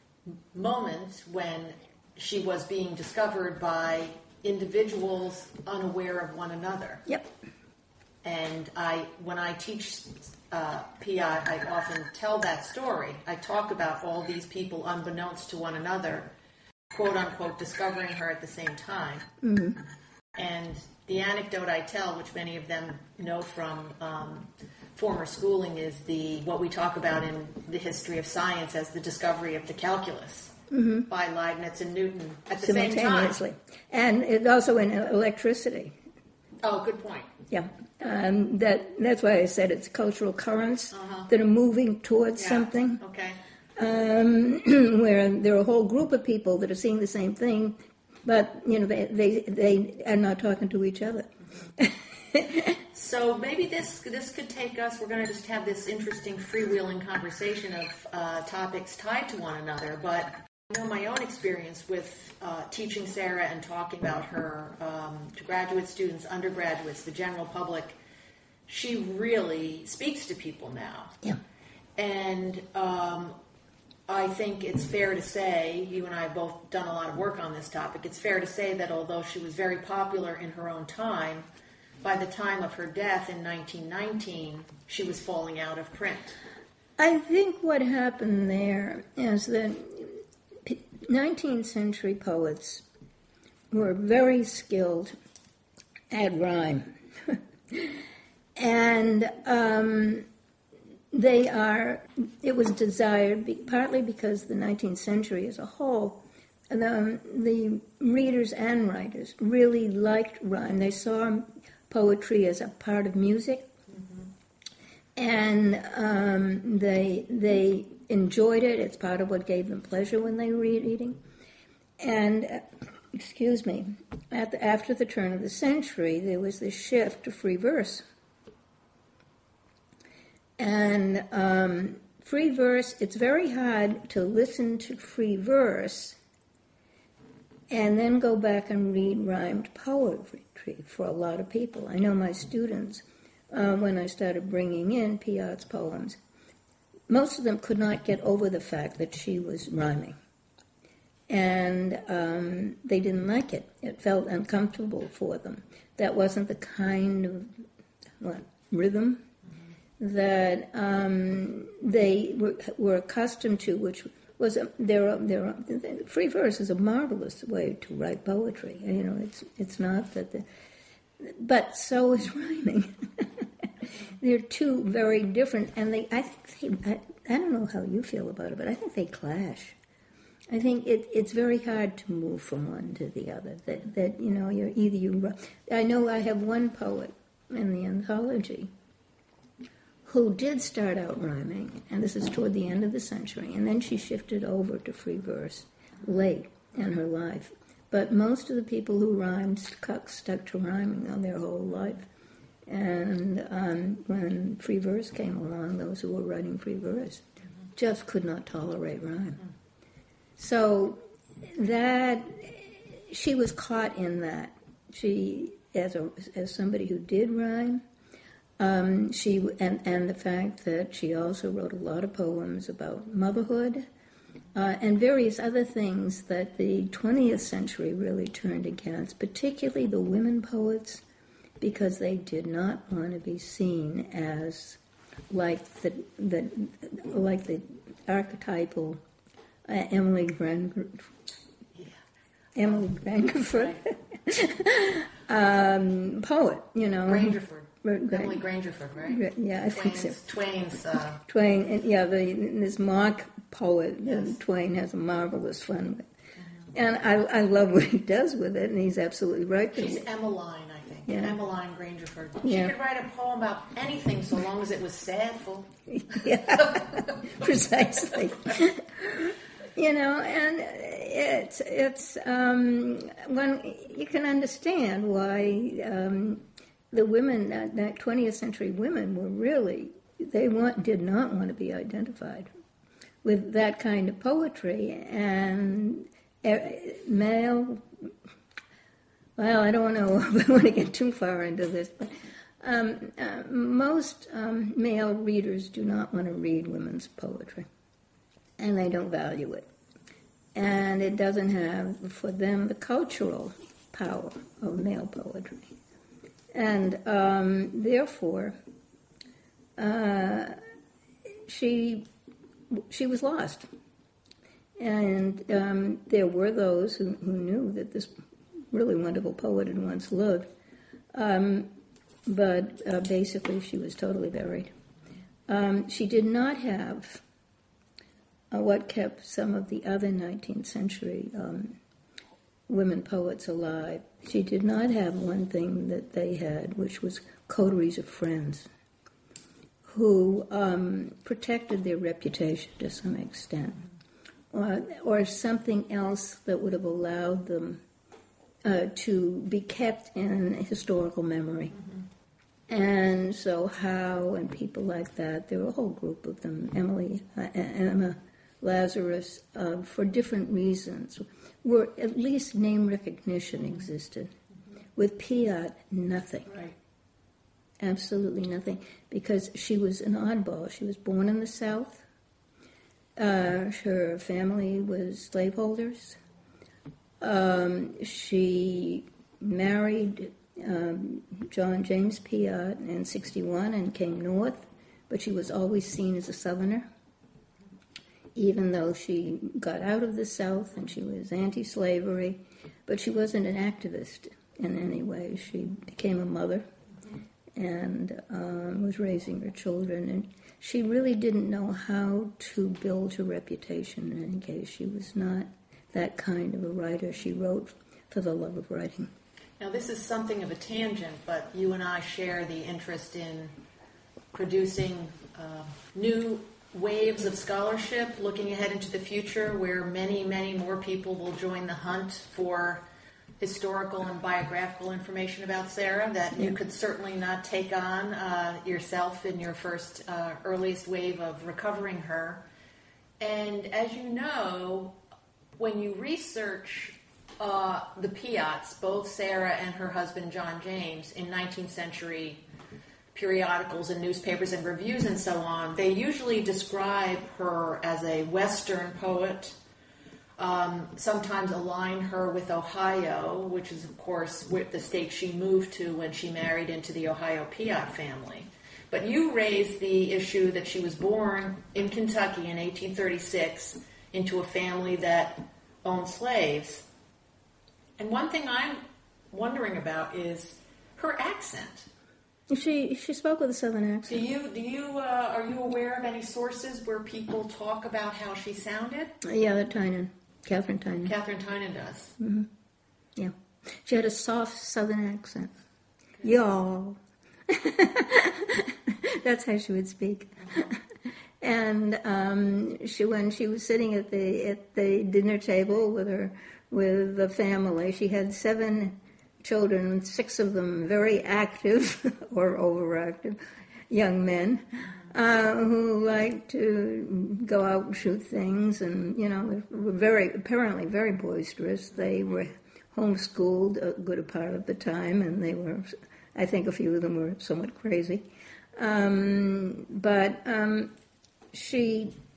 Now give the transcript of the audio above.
moment when she was being discovered by individuals unaware of one another. Yep. And I, when I teach uh, PI, I often tell that story. I talk about all these people unbeknownst to one another, quote unquote, discovering her at the same time. Mm-hmm. And the anecdote I tell, which many of them know from um, former schooling, is the what we talk about in the history of science as the discovery of the calculus by Leibniz and Newton at the same time. And also in electricity. Oh, good point. Yeah. Um, that that's why I said it's cultural currents that are moving towards Yeah. something. Okay. um, where there are a whole group of people that are seeing the same thing, but you know they they, they are not talking to each other. So maybe this this could take us. We're going to just have this interesting freewheeling conversation of uh, topics tied to one another. But I know my own experience with uh, teaching Sarah and talking about her um, to graduate students, undergraduates, the general public. She really speaks to people now. Yeah. And um, I think it's fair to say, you and I have both done a lot of work on this topic, it's fair to say that although she was very popular in her own time, by the time of her death in 1919, she was falling out of print. I think what happened there is that 19th century poets were very skilled at rhyme. and um, they are, it was desired be, partly because the 19th century as a whole, the, the readers and writers really liked rhyme. They saw poetry as a part of music and um, they they enjoyed it. It's part of what gave them pleasure when they were reading. And uh, excuse me, at the, after the turn of the century, there was this shift to free verse. And um, free verse, it's very hard to listen to free verse and then go back and read rhymed poetry for a lot of people. I know my students, uh, when I started bringing in Piatt's poems, most of them could not get over the fact that she was rhyming. And um, they didn't like it. It felt uncomfortable for them. That wasn't the kind of what, rhythm that um, they were, were accustomed to, which was a, there. Are, there free verse is a marvelous way to write poetry. You know, it's it's not that the, but so is rhyming. They're two very different, and they. I think they. I, I don't know how you feel about it, but I think they clash. I think it, it's very hard to move from one to the other. That that you know, you're either you. I know I have one poet in the anthology who did start out rhyming, and this is toward the end of the century, and then she shifted over to free verse late in her life. But most of the people who rhymed stuck, stuck to rhyming on their whole life. And um, when free verse came along, those who were writing free verse just could not tolerate rhyme. So that she was caught in that. She, as a as somebody who did rhyme, um, she and and the fact that she also wrote a lot of poems about motherhood. Uh, and various other things that the 20th century really turned against, particularly the women poets, because they did not want to be seen as like the, the like the archetypal uh, Emily Gran- Emily Grangerford um, poet, you know. Grangerford. Right. Emily Grangerford, right? Yeah, I think so. Twain's, Twain's uh, Twain, yeah, the, this mock poet that Twain has a marvelous fun with. And I, I love what he does with it, and he's absolutely right. she's Emmeline. Yeah. Emmeline Grangerford. She Yeah. could write a poem about anything so long as it was sadful. yeah, precisely. you know, and it's it's um, when you can understand why um, the women, that, that 20th century women, were really they want did not want to be identified with that kind of poetry and uh, male well, I don't if I want to get too far into this, but um, uh, most um, male readers do not want to read women's poetry, and they don't value it. And it doesn't have, for them, the cultural power of male poetry. And um, therefore, uh, she, she was lost. And um, there were those who, who knew that this really wonderful poet had once lived. Um, but uh, basically, she was totally buried. Um, she did not have uh, what kept some of the other 19th century um, women poets alive. She did not have one thing that they had, which was coteries of friends who um, protected their reputation to some extent, or, or something else that would have allowed them uh, to be kept in historical memory. And so Howe and people like that, there were a whole group of them, Emily, uh, Emma Lazarus, uh, for different reasons, were at least name recognition existed. With Piatt, nothing. Right. Absolutely nothing, because she was an oddball. She was born in the South. Uh, her family was slaveholders. Um, she married um, John James Piatt in 61 and came north, but she was always seen as a Southerner, even though she got out of the South and she was anti slavery, but she wasn't an activist in any way. She became a mother and um, was raising her children, and she really didn't know how to build her reputation in any case. She was not that kind of a writer. She wrote for the love of writing. Now, this is something of a tangent, but you and I share the interest in producing uh, new waves of scholarship, looking ahead into the future, where many, many more people will join the hunt for historical and biographical information about Sarah that you could certainly not take on uh, yourself in your first uh, earliest wave of recovering her. And as you know, when you research uh, the Piatts, both Sarah and her husband John James, in 19th century periodicals and newspapers and reviews and so on, they usually describe her as a Western poet. Um, sometimes align her with Ohio, which is, of course, the state she moved to when she married into the Ohio Piatt family. But you raised the issue that she was born in Kentucky in 1836 into a family that owned slaves. And one thing I'm wondering about is her accent. She she spoke with a southern accent. Do you do you uh, are you aware of any sources where people talk about how she sounded? Yeah, that Tynan, Katharine Tynan. Katharine Tynan does. Yeah, she had a soft southern accent. Y'all. That's how she would speak. And um, she, when she was sitting at the at the dinner table with her with the family, she had seven children, six of them very active or overactive young men uh, who liked to go out and shoot things, and you know were very apparently very boisterous. They were homeschooled a good part of the time, and they were. I think a few of them were somewhat crazy, um, but um, she